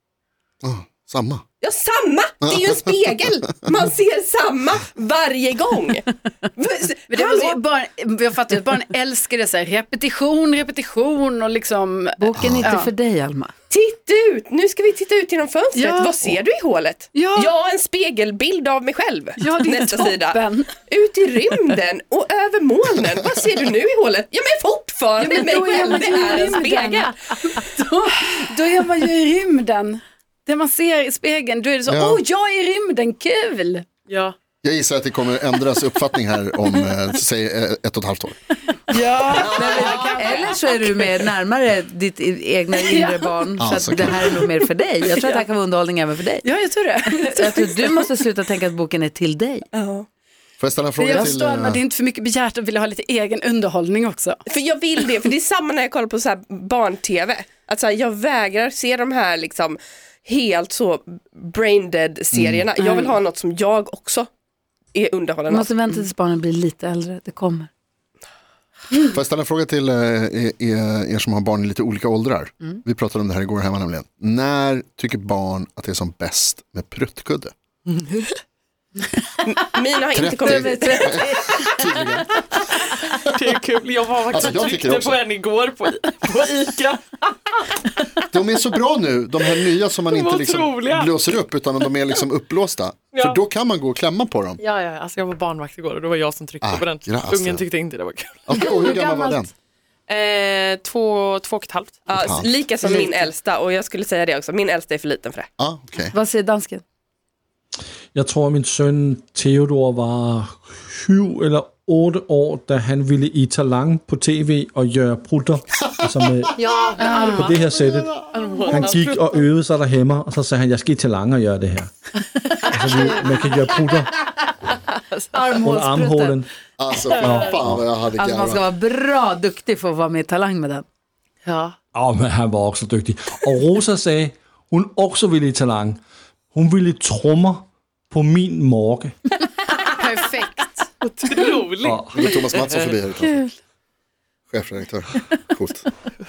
Ah, samma. Ja, samma! Det är ju en spegel! Man ser samma varje gång. Men det var, Hallå? Alltså, barn, jag fattar ju att barn älskar det, så här, repetition, repetition och liksom... Boken är inte Ja. för dig Alma. Titta ut! Nu ska vi titta ut genom fönstret. Ja. Vad ser du i hålet? Ja. en spegelbild av mig själv. Ja, det är Nästa toppen. sida. Ut i rymden och över molnen. Vad ser du nu i hålet? Ja, men fortfarande mig då är själv. man Det ju i är en spegel. rymden. Då, då är man ju i rymden. Det man ser i spegeln, då är det så, åh, Ja. oh, jag är i rymden, kul! Ja. Jag gissar att det kommer ändras uppfattning här om eh, säg, eh, ett och ett halvt år. Eller så är du mer närmare ditt i- egna inre barn. Ja, Så att så det kan här är nog mer för dig. Jag tror att det här kan vara underhållning även för dig. Ja, jag tror det. Så jag tror att du måste sluta tänka att boken är till dig. Får jag ställa en fråga Jag till? förstår, men eh, det är inte för mycket begärt att vilja ha lite egen underhållning också. För jag vill det, för det är samma när jag kollar på så här barn-tv. Att så här, jag vägrar se de här liksom helt så brain dead serierna. Jag vill ha något som jag också är Du underhållen av. måste vänta tills barnen blir lite äldre. Det kommer. Får jag ställa en fråga till eh, er, er som har barn i lite olika åldrar? Mm. Vi pratade om det här igår hemma nämligen. När tycker barn att det är som bäst med pruttkudde? Mina har inte kommit ut. Tydligen. Det är kul. Jag var faktiskt Alltså, jag tycker och tryckte också. på en igår på, på ICA. De är så bra nu, de här nya som man De inte var liksom otroliga. blåser upp utan de är liksom uppblåsta. Ja. För då kan man gå och klämma på dem. Ja, ja, alltså jag var barnvakt igår och det var jag som tryckte Ah, på den. gracias. Ungen tyckte inte det var kul. Okay, och hur gammal var den? gammalt? Eh, två, två och ett halvt. Ja, Fan. lika som min äldsta och jag skulle säga det också, min äldsta är för liten för det. Ja, okej. Vad säger dansken? Jeg tror, min søn Theodor var syv eller otte år, da han ville i talang på tv og gøre prutter altså med, på det her sættet. Han gik og øvede sig derhjemme, og så sagde han, jeg skal i talang og gøre det her. Altså, vi- man kan gøre prutter under Armhålsprutten. armhålen. Alltså fy fan vad jag hade Alltså man ska garvat. vara bra duktig för att vara med i Talang med den. Ja. Åh, men han var også dygtig. Og Rosa sagde, hun også ville i talang. Hun ville i trommer på min morge. Perfekt. Otroligt. Og Nu går Thomas Mattsson förbi här utanför. Chefredaktör. Coolt.